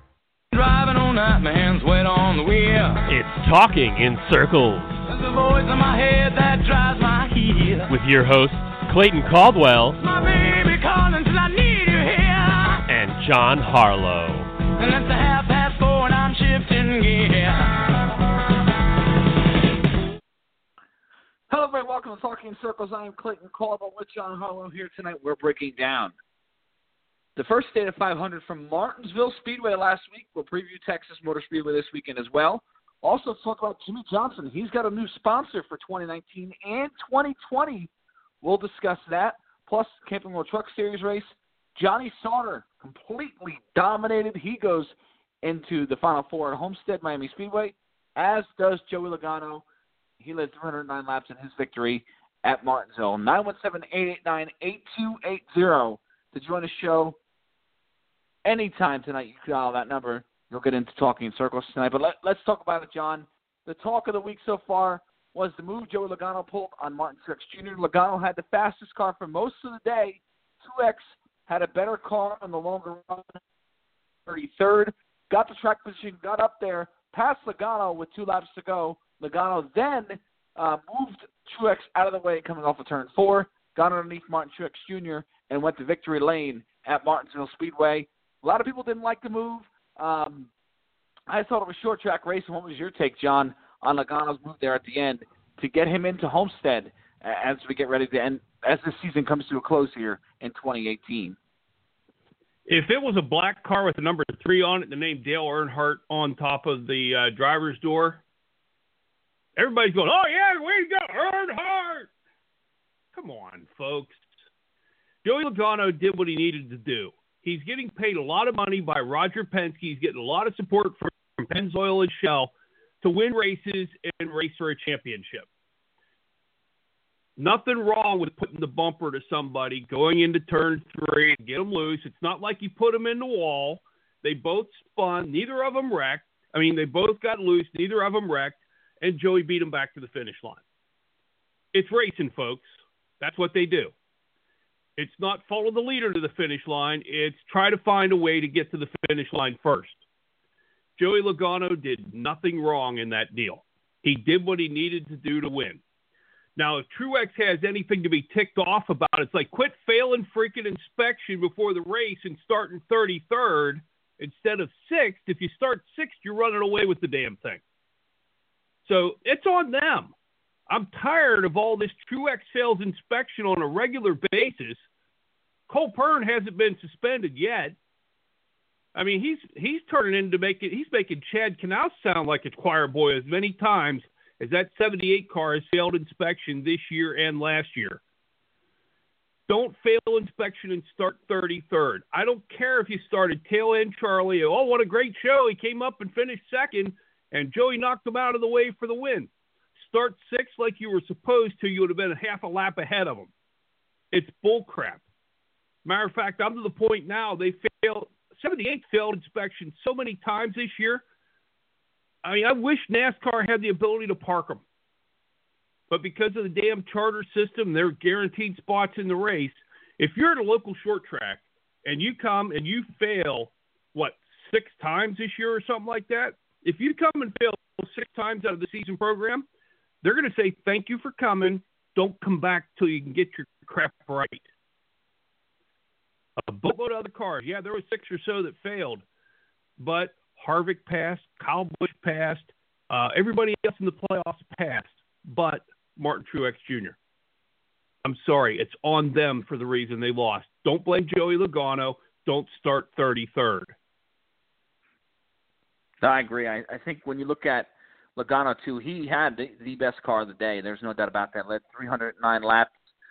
Driving all night, my hands wet on the wheel. It's Talking in Circles There's a voice in my head that drives my heel. with your hosts, Clayton Caldwell My baby calling till I need you here. and John Harlow. And it's a half past four and I'm shifting gear. Hello, everybody. Welcome to Talking in Circles. I am Clayton Caldwell with John Harlow here tonight. We're breaking down the First Data 500 from Martinsville Speedway last week. We'll preview Texas Motor Speedway this weekend as well. Also, talk about Jimmie Johnson. He's got a new sponsor for 2019 and 2020. We'll discuss that. Plus, Camping World Truck Series race. Johnny Sauter completely dominated. He goes into the Final Four at Homestead Miami Speedway, as does Joey Logano. He led 309 laps in his victory at Martinsville. 917-889-8280 to join the show anytime tonight. You dial that number. You'll get into Talking in Circles tonight. But let, let's talk about it, John. The talk of the week so far was the move Joey Logano pulled on Martin Truex Jr. Logano had the fastest car for most of the day. Truex had a better car on the longer run, 33rd. Got the track position, got up there, passed Logano with two laps to go. Logano then uh, moved Truex out of the way coming off of turn four, got underneath Martin Truex Jr., and went to victory lane at Martinsville Speedway. A lot of people didn't like the move. Um, I thought it was short track race. And what was your take, John, on Logano's move there at the end to get him into Homestead as we get ready to end, as the season comes to a close here in 2018? If it was a black car with the number three on it, the name Dale Earnhardt on top of the uh, driver's door, everybody's going, "Oh yeah, we got Earnhardt." Come on, folks. Joey Logano did what he needed to do. He's getting paid a lot of money by Roger Penske. He's getting a lot of support from, from Pennzoil and Shell to win races and race for a championship. Nothing wrong with putting the bumper to somebody going into turn three and get them loose. It's not like you put them in the wall. They both spun. Neither of them wrecked. I mean, they both got loose. Neither of them wrecked. And Joey beat them back to the finish line. It's racing, folks. That's what they do. It's not follow the leader to the finish line. It's try to find a way to get to the finish line first. Joey Logano did nothing wrong in that deal. He did what he needed to do to win. Now, if Truex has anything to be ticked off about, it's like quit failing freaking inspection before the race and starting 33rd instead of sixth. If you start sixth, you're running away with the damn thing. So it's on them. I'm tired of all this Truex fails inspection on a regular basis. Cole Pearn hasn't been suspended yet. I mean, he's he's turning into making he's making Chad Knaus sound like a choir boy as many times as that 78 car has failed inspection this year and last year. Don't fail inspection and start 33rd. I don't care if you started tail end Charlie. Oh, what a great show! He came up and finished second, and Joey knocked him out of the way for the win start sixth like you were supposed to, you would have been half a lap ahead of them. It's bull crap. Matter of fact, I'm to the point now they failed 78 failed inspection so many times this year. I mean, I wish NASCAR had the ability to park them, but because of the damn charter system, they're guaranteed spots in the race. If you're at a local short track and you come and you fail, what six times this year or something like that? If you come and fail six times out of the season program, they're going to say thank you for coming. Don't come back till you can get your crap right. A boatload of other cars. Yeah, there were six or so that failed, but Harvick passed, Kyle Busch passed, uh, everybody else in the playoffs passed, but Martin Truex Jr. I'm sorry, it's on them for the reason they lost. Don't blame Joey Logano. Don't start 33rd. I agree. I, I think when you look at Logano too, he had the, the best car of the day. There's no doubt about that. Led 309 laps.